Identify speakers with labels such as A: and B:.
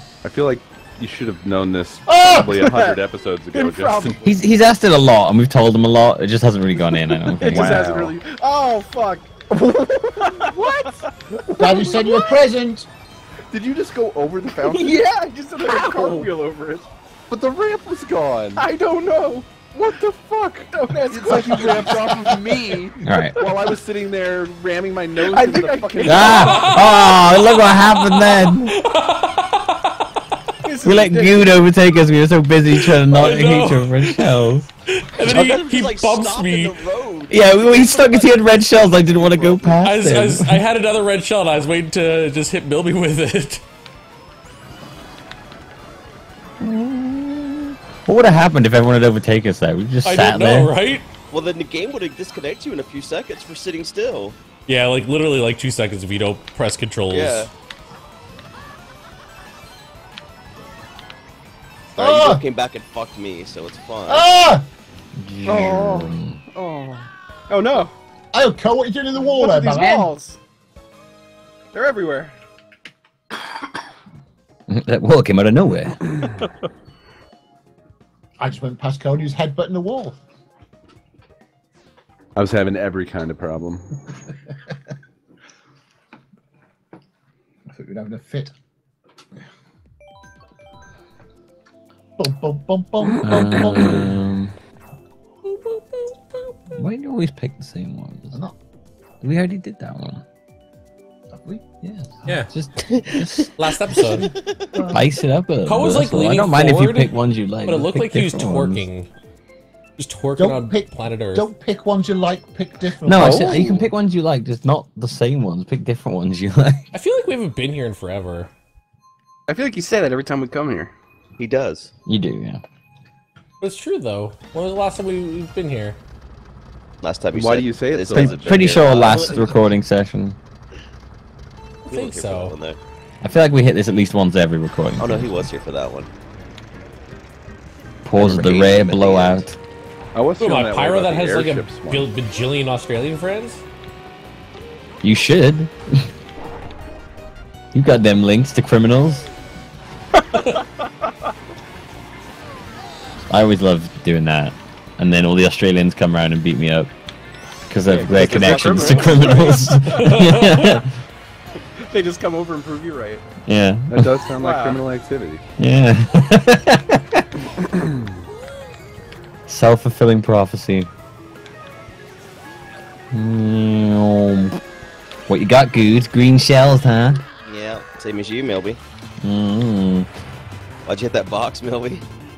A: I feel like you should have known this
B: Ah!
A: probably a hundred episodes ago, Justin.
C: He's he's asked it a lot, and we've told him a lot. It just hasn't really gone in. I don't
D: It
C: think.
D: just
A: Wow.
D: hasn't really. Oh fuck! What?
B: Daddy said you were present.
A: Did you just go over the fountain?
D: yeah, I just did a cartwheel over it.
A: But the ramp was gone.
D: I don't know.
A: What the fuck?
D: Don't ask
A: It's like you
D: questions.
A: ramped off of me
C: All right.
A: while I was sitting there ramming my nose
D: I
A: into
D: think
A: the
D: I
A: fucking.
D: kicked-
C: Ah! Oh, look what happened then. We let
D: ridiculous.
C: Good overtake us. We were so busy trying to not
E: I
C: hit each
E: know.
C: other with shells.
E: And then he, he
F: like,
E: bumps me.
F: in the road.
C: Yeah, we, we stuck his he had red shells. I didn't want to go past
E: I, was,
C: him.
E: I, was, I had another red shell and I was waiting to just hit Millbee with it.
C: What would have happened if everyone had overtaken us there? We just
E: I
C: sat
E: don't know,
C: there.
E: right?
F: Well, then the game would have disconnected you in a few seconds for sitting still.
E: Yeah, like literally like two seconds if you don't press controls.
F: Yeah.
B: Ah!
F: You both came back and fucked me, so it's fine.
B: Ah!
D: Oh. Oh. Oh no!
B: Hey, Co, what you're you doing in the wall
D: Look
B: there,
D: at these
B: man?
D: walls. They're everywhere.
C: that wall came out of nowhere.
B: I just went past Cody's headbutting the wall.
A: I was having every kind of problem.
B: I thought you were having a fit. Bum, bum, bum, bum, bum, bum.
C: Um, why do you always pick the same ones?
B: I'm not,
C: We already did that one.
B: Have we?
C: Yeah.
E: Yeah.
C: Just, just
E: Last episode.
C: spice it up a little.
E: Cole was,
C: bit.
E: like,
C: So I don't mind if you pick ones you like.
E: But it looked like he was
C: different ones.
E: twerking. Just twerking
B: Don't
E: on
B: pick-
E: planet Earth.
B: Don't pick ones you like, pick different
C: No,
B: ones.
C: said you can pick ones you like, just not the same ones. Pick different ones you like.
E: I feel like we haven't been here in forever.
D: I feel like you say that every time we come here.
F: He does.
C: You do, yeah.
E: But it's true though. When was the last time we, we've been here?
F: Last time you
A: Why
F: said
A: do you say it
F: this
A: so?
C: Pretty, pretty sure last recording session.
E: I think
F: weren't here for that one,
E: so.
F: though.
C: I feel like we hit this at least once every recording.
F: Oh no, he was here for that one.
C: Pause the
F: hating
C: rare
F: him the
C: blowout.
A: I was
E: Who am
A: feeling
E: I,
A: that
E: Pyro that has like a
A: one.
E: bajillion Australian friends?
C: You should. you got them links to criminals. I always love doing that, and then all the Australians come around and beat me up because of
D: Yeah,
C: their
D: 'cause they're
C: connections to criminals. yeah,
D: They just come over and prove you right.
C: yeah,
A: That does sound like
D: Wow.
A: criminal activity.
C: yeah. Self-fulfilling prophecy. Mm, What you got, Guude? Green shells, huh?
F: Yeah, same as you, Millbee.
C: Mm,
F: Why'd you hit that box, Millbee?